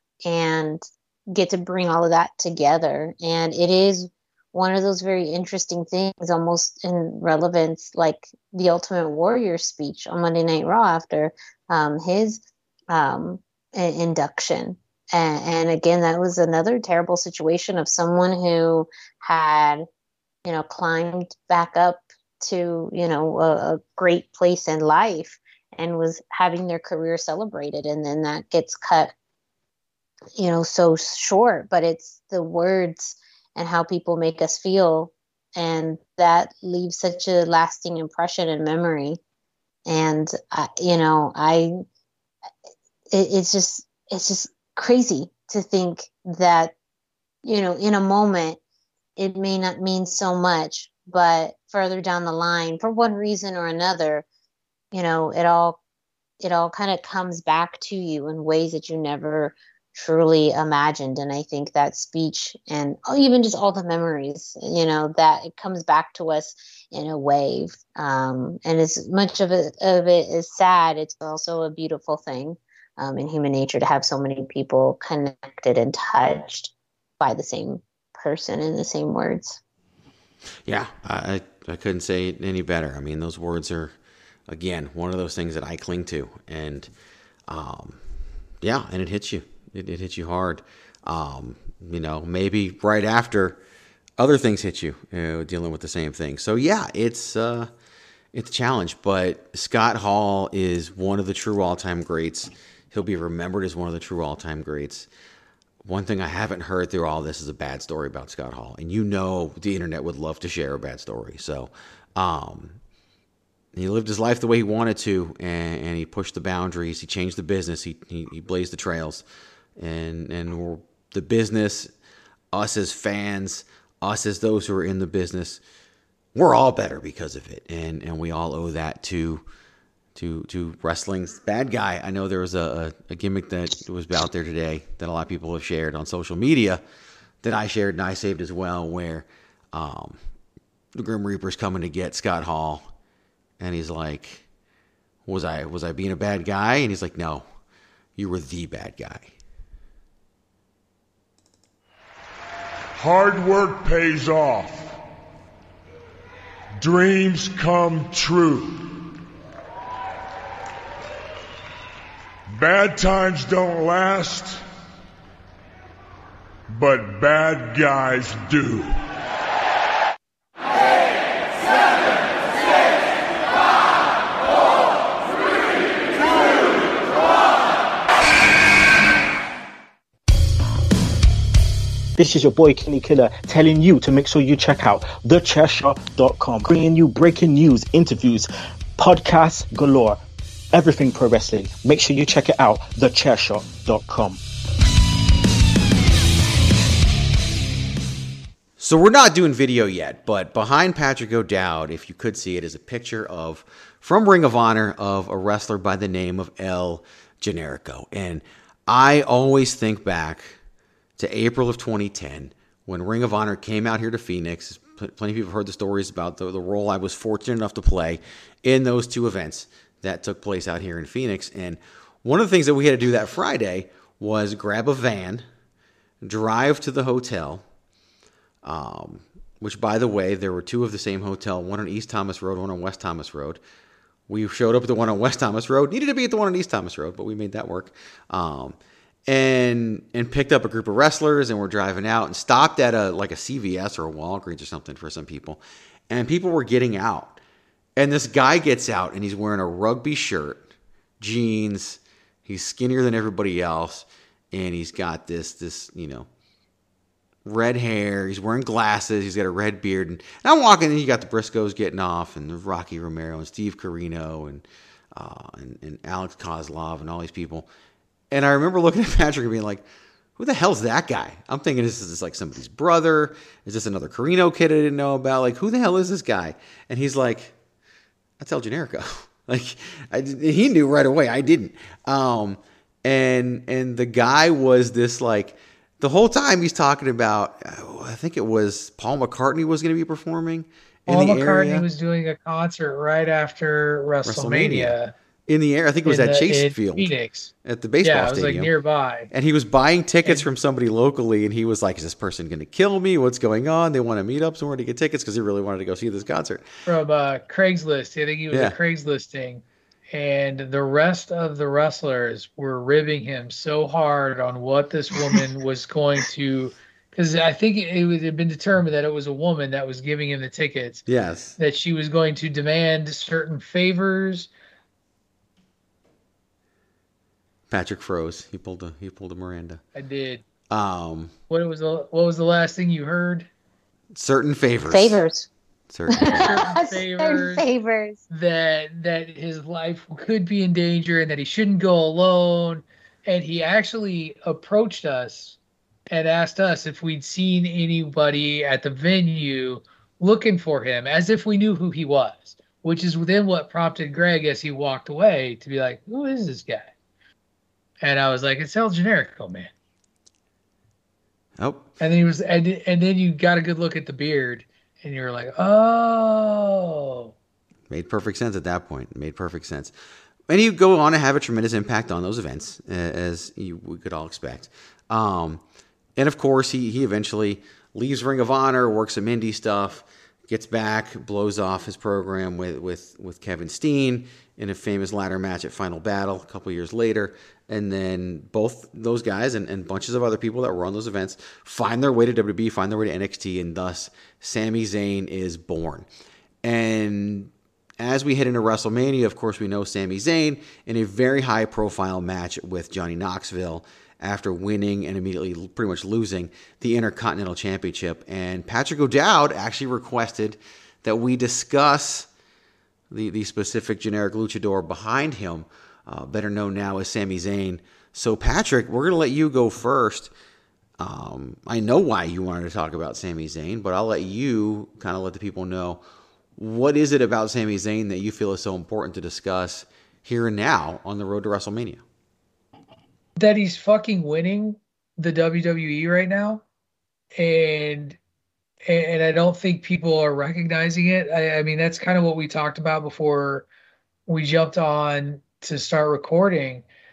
and get to bring all of that together. And it is one of those very interesting things, almost in relevance, like the Ultimate Warrior speech on Monday Night Raw after um, his um, induction. And, and again, that was another terrible situation of someone who had, you know, climbed back up to, you know, a, a great place in life and was having their career celebrated. And then that gets cut, you know, so short. But it's the words and how people make us feel. And that leaves such a lasting impression and memory. And, you know, I, it, it's just, it's just crazy to think that, you know, in a moment, it may not mean so much, but further down the line, for one reason or another, you know, it all, it all kind of comes back to you in ways that you never truly imagined. And I think that speech and even just all the memories, you know, that it comes back to us in a wave. Um, and as much of it, of it is sad, it's also a beautiful thing um, in human nature to have so many people connected and touched by the same person in the same words. Yeah, I, I couldn't say it any better. I mean, those words are, again, one of those things that I cling to. And, um, yeah, and it hits you it, it hits you hard. Um, you know, maybe right after other things hit you, you know, dealing with the same thing. So yeah, it's uh, it's a challenge. But Scott Hall is one of the true all-time greats. He'll be remembered as one of the true all-time greats. One thing I haven't heard through all this is a bad story about Scott Hall, and you know the internet would love to share a bad story. So, um, he lived his life the way he wanted to, and, and, he pushed the boundaries. He changed the business. He, he, he blazed the trails and and the business, us as fans, us as those who are in the business, we're all better because of it, and and we all owe that to to to wrestling's bad guy. I know there was a, a, gimmick that was out there today that a lot of people have shared on social media that I shared and I saved as well, where um, the Grim Reaper's coming to get Scott Hall, and he's like, "Was I was I being a bad guy?" And he's like, "No, you were the bad guy." Hard work pays off. Dreams come true. Bad times don't last, but bad guys do. This is your boy Kenny Killer telling you to make sure you check out thechairshot.com, bringing you breaking news, interviews, podcasts galore, everything pro wrestling. Make sure you check it out, thechairshot.com. So we're not doing video yet, but behind Patrick O'Dowd, if you could see it, is a picture of from Ring of Honor of a wrestler by the name of El Generico. And I always think back to April of 2010 when Ring of Honor came out here to Phoenix. Plenty of people have heard the stories about the, the role I was fortunate enough to play in those two events that took place out here in Phoenix. And one of the things that we had to do that Friday was grab a van, drive to the hotel, um, which, by the way, there were two of the same hotel, one on East Thomas Road, one on West Thomas Road. We showed up at the one on West Thomas Road, needed to be at the one on East Thomas Road, but we made that work. Um, and and picked up a group of wrestlers and we're driving out and stopped at a like a CVS or a Walgreens or something for some people. And people were getting out. And this guy gets out and he's wearing a rugby shirt, jeans, he's skinnier than everybody else, and he's got this this, you know, red hair. He's wearing glasses. He's got a red beard. And, I'm walking, and you got the Briscoes getting off, and Rocky Romero, and Steve Corino, and, uh, and, and Alex Kozlov, and all these people. And I remember looking at Patrick and being like, who the hell's that guy? I'm thinking, is this like somebody's brother? Is this another Corino kid I didn't know about? Like, who the hell is this guy? And he's like, El Generico. like, I, he knew right away. I didn't. Um, and and the guy was this like the whole time he's talking about. I think it was Paul McCartney was going to be performing. Paul McCartney area. was doing a concert right after WrestleMania. WrestleMania in the air. I think it was at the, Chase Field, Phoenix, at the baseball yeah, it was stadium. like nearby. And he was buying tickets and, from somebody locally, and he was like, "Is this person going to kill me? What's going on? They want to meet up somewhere to get tickets because he really wanted to go see this concert." From uh, Craigslist, I think he was yeah. a Craigslisting, and the rest of the wrestlers were ribbing him so hard on what this woman was going to. Because I think it, it had been determined that it was a woman that was giving him the tickets. Yes. That she was going to demand certain favors Patrick froze. He pulled a he pulled a Miranda. I did. Um, what was the what was the last thing you heard? Certain favors. Favors. Certain favors. favors, favors. That that his life could be in danger and that he shouldn't go alone. And he actually approached us and asked us if we'd seen anybody at the venue looking for him, as if we knew who he was. Which is then what prompted Greg as he walked away to be like, "Who is this guy?" And I was like, "It's El Generico, man." Oh. And then he was, and and then you got a good look at the beard, and you were like, "Oh." Made perfect sense at that point. Made perfect sense. And he go on to have a tremendous impact on those events, as you we could all expect. Um, and of course, he he eventually leaves Ring of Honor, works some indie stuff, gets back, blows off his program with with with Kevin Steen in a famous ladder match at Final Battle a couple years later. And then both those guys and, and bunches of other people that were on those events find their way to WWE, find their way to NXT, and thus Sami Zayn is born. And as we head into WrestleMania, of course, we know Sami Zayn in a very high profile match with Johnny Knoxville after winning and immediately pretty much losing the Intercontinental Championship. And Patrick O'Dowd actually requested that we discuss the, the specific generic luchador behind him, uh, better known now as Sami Zayn. So, Patrick, we're going to let you go first. Um, I know why you wanted to talk about Sami Zayn, but I'll let you kind of let the people know what is it about Sami Zayn that you feel is so important to discuss here and now on the road to WrestleMania? That he's fucking winning the WWE right now. And and I don't think people are recognizing it. I, I, mean, that's kind of what we talked about before we jumped on to start recording.